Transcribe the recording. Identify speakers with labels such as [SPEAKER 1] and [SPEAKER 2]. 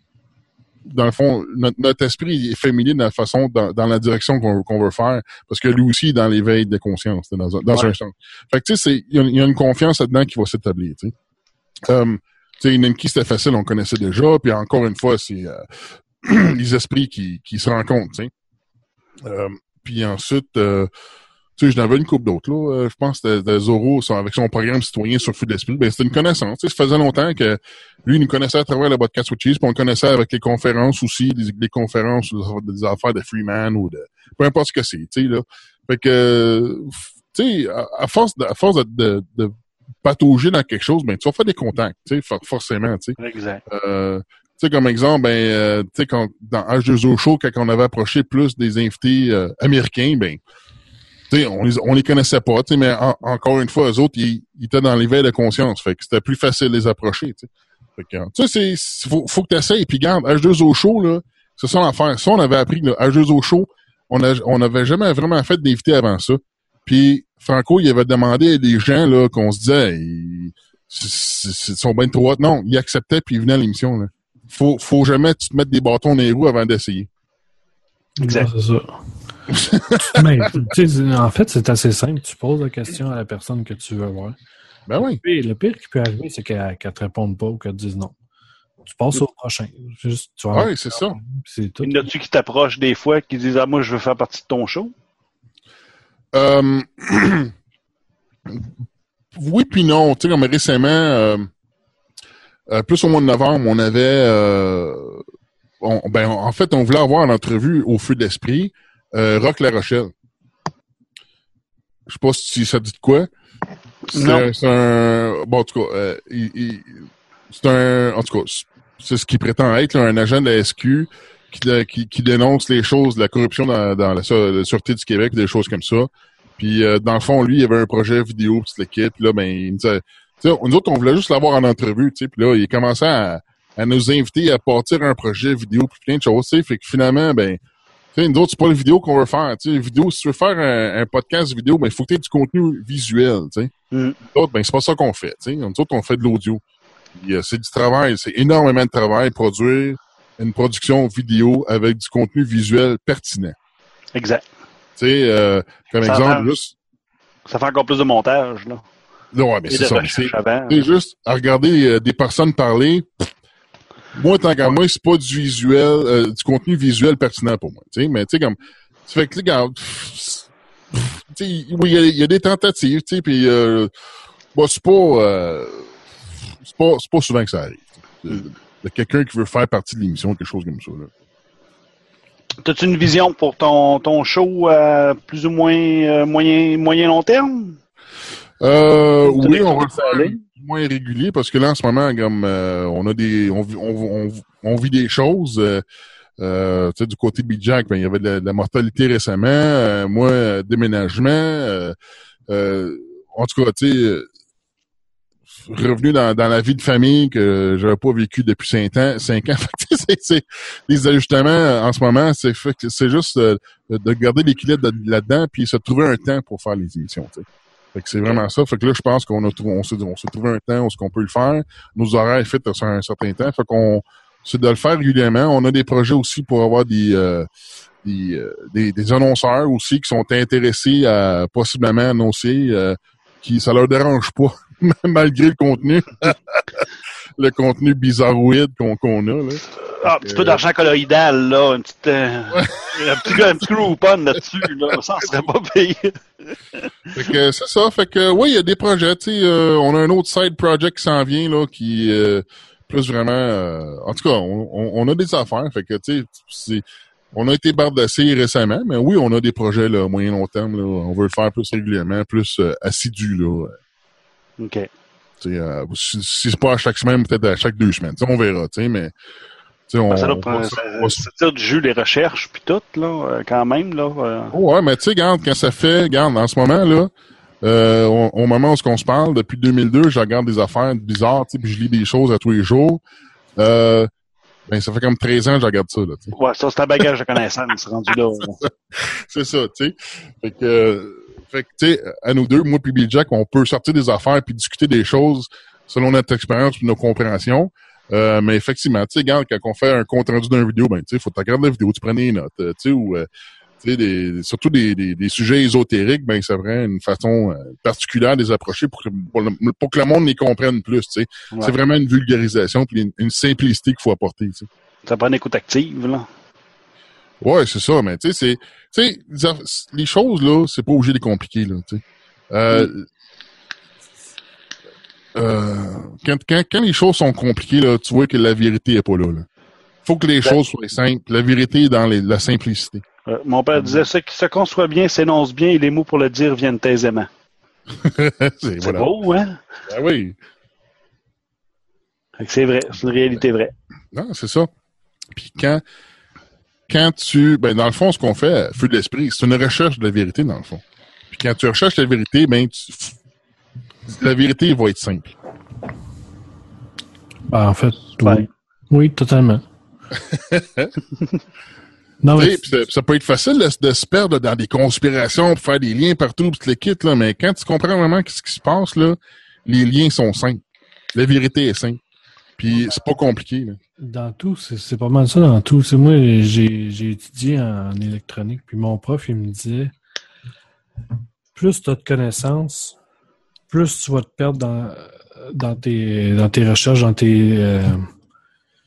[SPEAKER 1] dans le fond, notre, esprit est familier de la façon, dans, dans la direction qu'on veut faire, parce que lui aussi est dans l'éveil de conscience, dans, un, dans un sens. Fait que tu sais, il y, a une confiance là-dedans qui va s'établir. Tu sais, um, tu sais, c'était facile, on connaissait déjà, puis encore une fois, c'est euh, les esprits qui, qui se rencontrent. Tu sais. Um, puis ensuite, euh, tu sais, j'en avais une coupe d'autres, là. Euh, je pense que c'était Zoro avec son programme citoyen sur Feu d'Esprit. Ben, c'était une connaissance. Tu sais, ça faisait longtemps que lui, il nous connaissait à travers le podcast Switches, puis on le connaissait avec les conférences aussi, des, conférences des affaires de Freeman ou de... Peu importe ce que c'est, tu sais, là. Fait que, tu sais, à, force de, à force de, de, patauger dans quelque chose, ben, tu vas faire des contacts, tu sais, forcément, tu sais.
[SPEAKER 2] Exact.
[SPEAKER 1] Euh, sais, comme exemple, ben, euh, tu sais, quand, dans H2O Show, quand on avait approché plus des invités euh, américains, ben, tu sais, on les, on les connaissait pas, tu sais, mais encore une fois, eux autres, ils, étaient dans l'éveil de conscience, fait que c'était plus facile de les approcher, tu sais. Tu sais, c'est, faut, faut que t'essayes, puis garde, H2O Show, là, c'est ça l'affaire. Ça, on avait appris, là, H2O Show, on a, on avait jamais vraiment fait d'invités avant ça. Puis, Franco, il avait demandé à des gens, là, qu'on se disait, ils, sont bien trop Non, il acceptait puis il venait à l'émission, là faut, faut jamais tu te mettre des bâtons dans les roues avant d'essayer.
[SPEAKER 3] Exact. C'est ça. Mais, en fait, c'est assez simple. Tu poses la question à la personne que tu veux voir.
[SPEAKER 1] Ben oui.
[SPEAKER 3] Le pire, qui peut arriver, c'est qu'elle ne te réponde pas ou qu'elle te dise non. Tu passes au prochain. Juste,
[SPEAKER 1] oui, c'est ça.
[SPEAKER 2] C'est tout. Y en a-tu qui t'approchent des fois, qui disent Ah, moi, je veux faire partie de ton show?
[SPEAKER 1] Euh... oui, puis non. Tu sais, comme récemment, euh, euh, plus au mois de novembre, on avait... Euh, ben, en fait, on voulait avoir une entrevue au feu d'esprit euh, Rock La Rochelle. Je sais pas si ça dit de quoi. C'est un... Bon, en tout cas, euh, c'est un... En tout cas, c'est ce qui prétend être un agent de la SQ qui, qui, dénonce les choses, la corruption dans, dans la, Sûreté du Québec, des choses comme ça. Puis, dans le fond, lui, il avait un projet vidéo, petite équipe. Là, ben, il nous disait, nous autres, on voulait juste l'avoir en entrevue, tu sais, puis là, il commençait à, à nous inviter à partir un projet vidéo, puis plein de choses, tu sais, fait que finalement, ben, sais, nous autres, c'est pas la vidéo qu'on veut faire. Tu sais, vidéo, si tu veux faire un, podcast vidéo, ben, il faut que tu aies du contenu visuel, tu sais.
[SPEAKER 2] Mm.
[SPEAKER 1] Nous autres, ben, c'est pas ça qu'on fait, tu sais. Nous autres, on fait de l'audio. Euh, c'est du travail, c'est énormément de travail, produire une production vidéo avec du contenu visuel pertinent.
[SPEAKER 2] Exact.
[SPEAKER 1] Tu sais, euh, comme
[SPEAKER 2] Ça
[SPEAKER 1] exemple, juste...
[SPEAKER 2] Ça fait encore plus de montage, là.
[SPEAKER 1] Non, ouais, mais c'est ça. C'est c'est juste à regarder euh, des personnes parler. Moi, tant qu'à moi, c'est pas du visuel, euh, du contenu visuel pertinent pour moi. Mais tu sais, comme, tu fais que, sais, oui, il y a- il y, a des tentatives, tu sais, puis, euh, bon, c'est pas, euh, c'est pas, pas souvent que ça arrive. sais. De, de quelqu'un qui veut faire partie de l'émission, quelque chose comme ça, là.
[SPEAKER 2] T'as-tu une vision pour ton, ton show à plus ou moins moyen, moyen long terme?
[SPEAKER 1] Euh, oui, on faire
[SPEAKER 2] aller?
[SPEAKER 1] moins régulier parce que là, en ce moment, comme euh, on a des, on, on, on, on vit des choses. Euh, euh, tu sais, du côté de Big Jack, ben, il y avait de la, de la mortalité récemment. Euh, moi, euh, déménagement. euh, euh, en tout cas, tu sais, revenu dans, dans la vie de famille que j'avais pas vécu depuis cinq ans. Cinq ans. C'est, les ajustements en ce moment, c'est fait que c'est juste de garder l'équilibre de- là-dedans, puis se trouver un temps pour faire les émissions. Fait que c'est vraiment ça. Fait que là, je pense qu'on a on s'est, on s'est trouvé un temps où est-ce qu'on peut le faire. Nos horaires fait sur un certain temps. Fait qu'on c'est de le faire régulièrement. On a des projets aussi pour avoir des euh, des, euh, des annonceurs aussi qui sont intéressés à possiblement annoncer euh, qui ça leur dérange pas malgré le contenu le contenu bizarroïde qu'on a là.
[SPEAKER 2] Ah, un petit
[SPEAKER 1] Euh,
[SPEAKER 2] peu d'argent colloïdal, là. Un petit, euh, un petit, un petit coupon là-dessus, là. Ça serait pas payé.
[SPEAKER 1] Fait que c'est ça. Fait que oui, il y a des projets. Tu sais, euh, on a un autre side project qui s'en vient là, qui euh, plus vraiment. en tout cas, on, on- on a des affaires. Fait que tu sais, on a été bardassé récemment, mais oui, on a des projets là, moyen long terme. Là, on veut le faire plus régulièrement, plus assidu là.
[SPEAKER 2] OK.
[SPEAKER 1] Euh, si, si c'est pas à chaque semaine, peut-être à chaque deux semaines. On verra. Mais on,
[SPEAKER 2] Ben, ça doit
[SPEAKER 1] on
[SPEAKER 2] prendre,
[SPEAKER 1] va-
[SPEAKER 2] ça,
[SPEAKER 1] on va-
[SPEAKER 2] ça tire du jus, les recherches, puis tout, là, euh, quand même, là. euh.
[SPEAKER 1] Oh, ouais, mais tu sais, regarde, quand ça fait, regarde, en ce moment, là, euh, au, au moment où on se parle, depuis 2002, je regarde des affaires bizarres, puis je lis des choses à tous les jours. Euh, ben, ça fait comme 13 ans que je regarde ça, là.
[SPEAKER 2] Ouais, ça, c'est un bagage de connaissance rendu là.
[SPEAKER 1] C'est ça, tu sais. Fait que, fait que, tu sais, à nous deux, moi puis Bill Jack, on peut sortir des affaires puis discuter des choses selon notre expérience et nos compréhensions. Euh, mais effectivement, tu sais, quand on fait un compte rendu d'une vidéo, ben, tu sais, faut que tu regardes la vidéo, tu prends des notes, euh, tu sais, ou, euh, tu sais, des, surtout des, des, des sujets ésotériques, ben, c'est vrai, une façon euh, particulière de les approcher pour que, pour, le- pour que le monde les comprenne plus, tu sais.
[SPEAKER 2] Ouais.
[SPEAKER 1] C'est vraiment une vulgarisation puis une, une simplicité qu'il faut apporter, tu sais.
[SPEAKER 2] Ça prend une écoute active, là?
[SPEAKER 1] Ouais, c'est ça, mais tu sais, c'est, tu sais, les choses là, c'est pas obligé de les compliquer là, tu sais. Euh, euh, quand, quand, quand les choses sont compliquées là, tu vois que la vérité est pas là. là. Faut que les
[SPEAKER 2] Ben-
[SPEAKER 1] choses soient simples. La vérité est dans les- la simplicité.
[SPEAKER 2] Euh, mon père disait, ce qui se conçoit bien s'énonce bien et les mots pour le dire viennent aisément.
[SPEAKER 1] c'est voilà.
[SPEAKER 2] beau, hein?
[SPEAKER 1] Ben oui,
[SPEAKER 2] C'est vrai, c'est une réalité vraie.
[SPEAKER 1] non, c'est ça. Puis quand, quand tu, ben dans le fond, ce qu'on fait, feu de l'esprit, c'est une recherche de la vérité dans le fond. Puis quand tu recherches la vérité, ben tu, la vérité va être simple.
[SPEAKER 3] Ben, en fait, oui. Oui, totalement. non, mais
[SPEAKER 1] pis ça, ça peut être facile de, de se perdre dans des conspirations, pour faire des liens partout, pis le kit, là, mais quand tu comprends vraiment ce qui se passe, là, les liens sont simples. La vérité est simple. Puis c'est pas compliqué. Là.
[SPEAKER 3] dans tout, c'est pas mal ça dans tout. C'est moi, j'ai étudié en électronique, puis mon prof, il me disait plus tu as de connaissances, plus tu vas te perdre dans, dans, tes, dans tes recherches, dans tes, euh,